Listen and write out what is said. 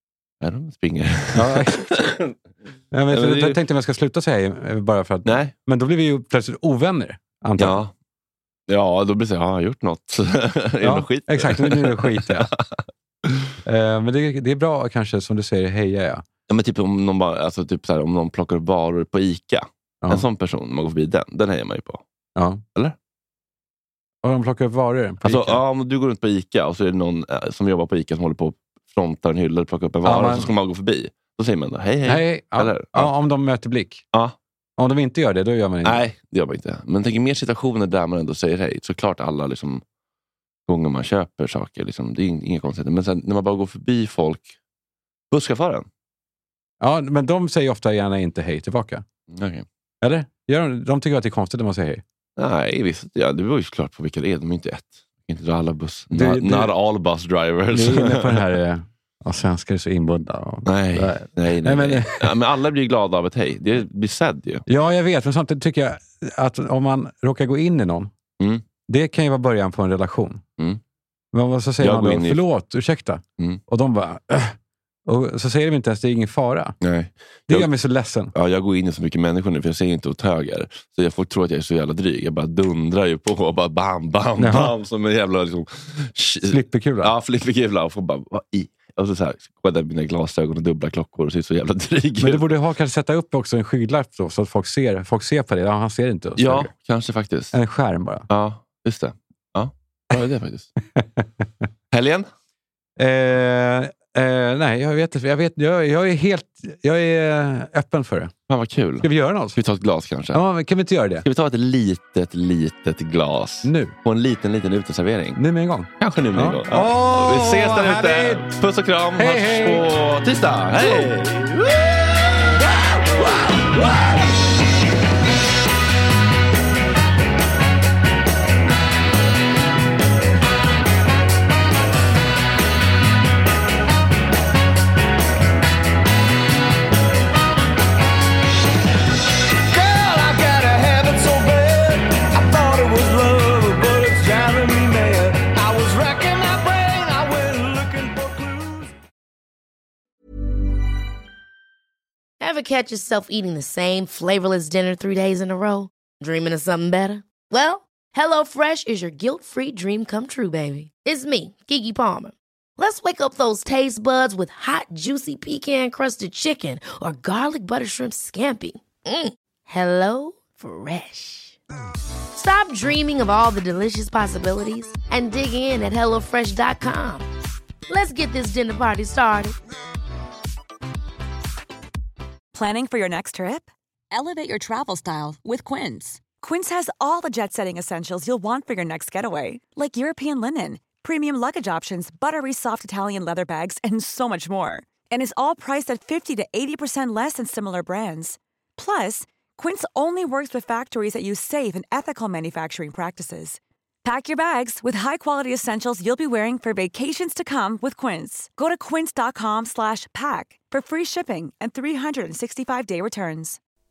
när de springer. Ja, exakt. Ja, men, men det är jag ju- tänkte om jag ska sluta säga hej, eh, bara för att Nej. Men då blir vi ju plötsligt ovänner, antar jag. Ja. ja, då blir det så här, har han gjort något? är det något skit? Exakt, nu är det skit. Ja. Eh, Men det, det är bra kanske, som du säger, heja ja. Ja, men typ om någon, bara, alltså, typ så här, om någon plockar upp varor på ICA. Ja. En sån person, man går förbi den, den hejar man ju på. ja. Eller? Och de plockar upp varor på Alltså, Ica. ja, om du går runt på ICA och så är det någon eh, som jobbar på ICA som håller på och frontar en hylla och plockar upp en Ja, vara och men- så ska man gå förbi. Då säger man då, hej hej. Nej, ja. Eller? Ja, om de möter blick. Ja. Om de inte gör det, då gör man inte det. Nej, det gör man inte. Men tänk er mer situationer där man ändå säger hej. Såklart alla liksom, gånger man köper saker, liksom, det är in- inga konstigheter. Men sen när man bara går förbi folk, busschauffören. Ja, men de säger ofta gärna inte hej tillbaka. Okay. Eller? Gör de, de tycker att det är konstigt när man säger hej. Nej, visst. Ja, det beror ju såklart på vilka det är. De är inte ett. Inte alla buss. Det- not, det- not all bus drivers. Vi är inne på den här, eh, ja, svenskar är så inbundna. och- Nej, nej, nej. nej, Nej, men- Ja, men alla blir glada av ett hej. Det blir sedd ju. Ja, jag vet, men samtidigt tycker jag att om man råkar gå in i någon, Mm. det kan ju vara början på en relation. Mm. Men vad- så säger Jag man går då, in i- förlåt, ursäkta. Mm. Och de bara, "Äh." och så säger de inte ens, det är ingen fara. Nej. Det Jag- gör mig så ledsen. Ja, jag går in i så mycket människor nu, för jag säger inte åt höger. Så jag får tro att jag är så jävla dryg. Jag bara dundrar ju på och bara bam, bam, Jaha. bam. Som en jävla... Liksom, Flipperkula. Ja, flipperkula. Och får bara, vad i? Och så, så här, kollar jag mina glasögon och dubbla klockor och ser så jävla dryg Men du ut. borde ha, kanske sätta upp också en skygglapp då, så Eh. att folk ser, folk ser på det. Ja, han ser inte oss. Ja, Eller? kanske faktiskt. En skärm bara. Ja. Just det. Ja, bra idé faktiskt. Helgen? Eh, eh, nej, jag vet inte. Jag, vet, jag, jag är helt jag är eh, öppen för det. Fan vad kul. Ska Ska vi göra något? vi ta ett glas kanske? Ja, men kan vi inte göra det? Ska vi ta ett litet, litet glas? Nu. På en liten, liten uteservering? Nu med en gång. Kanske nu med Ja. en gång. Åh, Vi ses där ute. härligt! Puss och kram. Hej, Hörs hej. på tisdag. Hej! Girl, I got a habit so bad. I thought it was love, but it's driving me mad. I was racking my brain, I went looking for clues. Ever catch yourself eating the same flavorless dinner three days in a row? Dreaming of something better? Well, HelloFresh is your guilt-free dream come true, baby. It's me, Kiki Palmer. Let's wake up those taste buds with hot, juicy pecan-crusted chicken or garlic butter shrimp scampi. Mm. Hello Fresh. Stop dreaming of all the delicious possibilities and dig in at HelloFresh.com. Let's get this dinner party started. Planning for your next trip? Elevate your travel style with Quince. Quince has all the jet setting essentials you'll want for your next getaway, like European linen, premium luggage options, buttery soft Italian leather bags, and so much more. And is all priced at 50 to 80% less than similar brands. Plus, Quince only works with factories that use safe and ethical manufacturing practices. Pack your bags with high-quality essentials you'll be wearing for vacations to come with Quince. Go to quince.com slash pack for free shipping and 365-day returns.